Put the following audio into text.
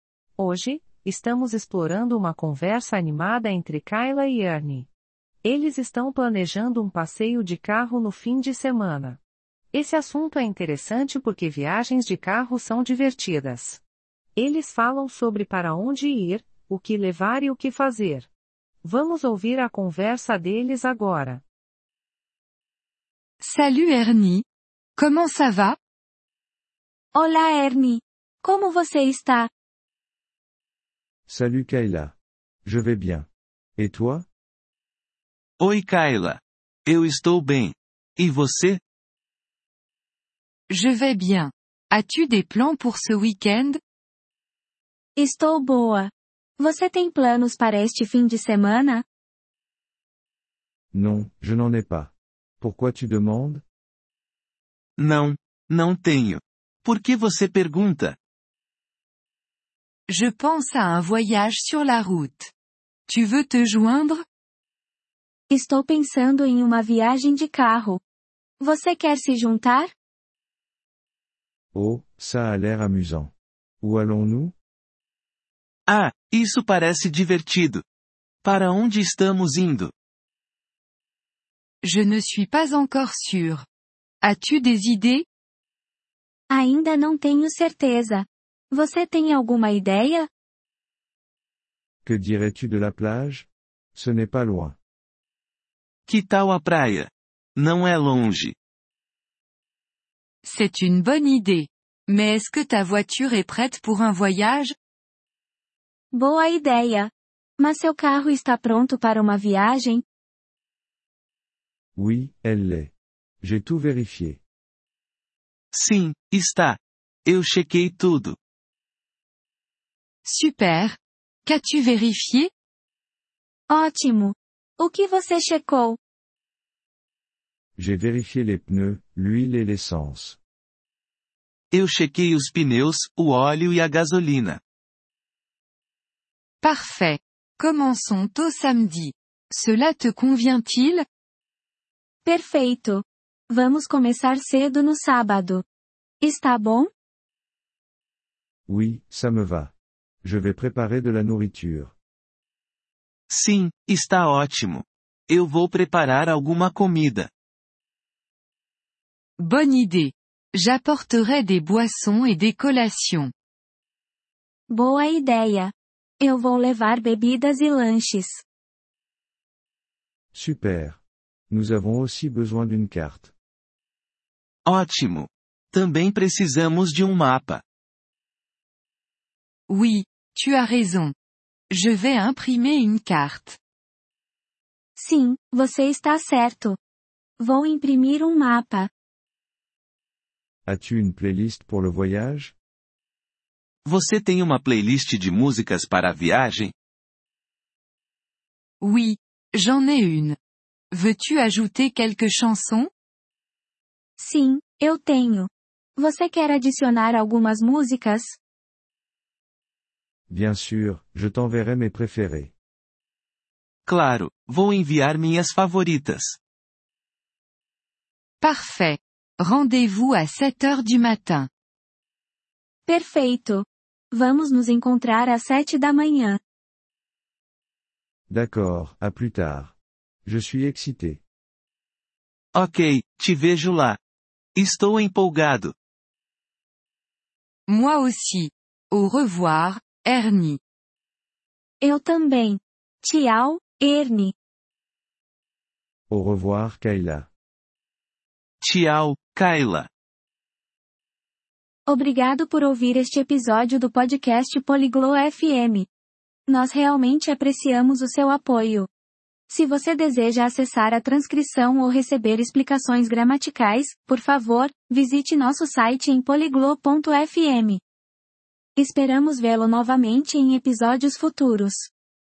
Hoje, estamos explorando uma conversa animada entre Kyla e Ernie. Eles estão planejando um passeio de carro no fim de semana. Esse assunto é interessante porque viagens de carro são divertidas. Eles falam sobre para onde ir, o que levar e o que fazer. Vamos ouvir a conversa deles agora. Salut Ernie. Comment ça va? Olá, Ernie. Como você está? Salut Kayla. Je vais bien. Et toi? Oi, Kayla. Eu estou bem. E você? Je vais bien. As-tu des plans pour ce week-end? Estou boa. Você tem planos para este fim de semana? Non, je n'en ai pas. Pourquoi tu demandes? Não, não tenho. Por que você pergunta? Je pense à un voyage sur la route. Tu veux te joindre? Estou pensando em uma viagem de carro. Você quer se juntar? Oh, ça a l'air amusant. Où allons-nous? Ah, isso parece divertido. Para onde estamos indo? Je ne suis pas encore sûr. As-tu des idées? Ainda não tenho certeza. Você tem alguma ideia? Que dirais-tu de la plage? Ce n'est pas loin. Que tal a praia? Não é longe. C'est une bonne idée. Mais est-ce que ta voiture est prête pour un voyage? Boa ideia. Mas seu carro está pronto para uma viagem? Oui, elle l'est. J'ai tout vérifié. Sim, está. Eu chequei tudo. Super. Qu'as-tu vérifié? Ótimo. O que você checou? J'ai vérifié les pneus, l'huile et l'essence. Eu chequei os pneus, o óleo e a gasolina. Parfait. Commençons tôt samedi. Cela te convient-il? Perfeito. Vamos começar cedo no sábado. Está bom? Oui, ça me va. Je vais préparer de la nourriture. Sim, está ótimo. Eu vou preparar alguma comida. Bonne idée. J'apporterai des boissons et des collations. Boa ideia. Eu vou levar bebidas e lanches. Super. Nous avons aussi besoin d'une carte. Ótimo. Também precisamos de um mapa. Oui, tu as raison. Je vais imprimer une carte. Sim, você está certo. Vou imprimir um mapa. As-tu une playlist pour le voyage? Você tem uma playlist de músicas para a viagem? Oui, j'en ai une. Veux-tu ajouter quelques chansons? Sim, eu tenho. Você quer adicionar algumas músicas? Bien sûr, je t'enverrai mes préférés. Claro, vou enviar minhas favoritas. Parfait. Rendez-vous à 7 heures du matin. Perfeito. Vamos nos encontrar às sete da manhã. D'accord, à plus tard. Je suis excité. Ok, te vejo lá. Estou empolgado. Moi aussi. Au revoir, Ernie. Eu também. Tchau, Ernie. Au revoir Kayla. Tchau, Kyla. Obrigado por ouvir este episódio do podcast Poliglo FM. Nós realmente apreciamos o seu apoio. Se você deseja acessar a transcrição ou receber explicações gramaticais, por favor, visite nosso site em poliglo.fm. Esperamos vê-lo novamente em episódios futuros.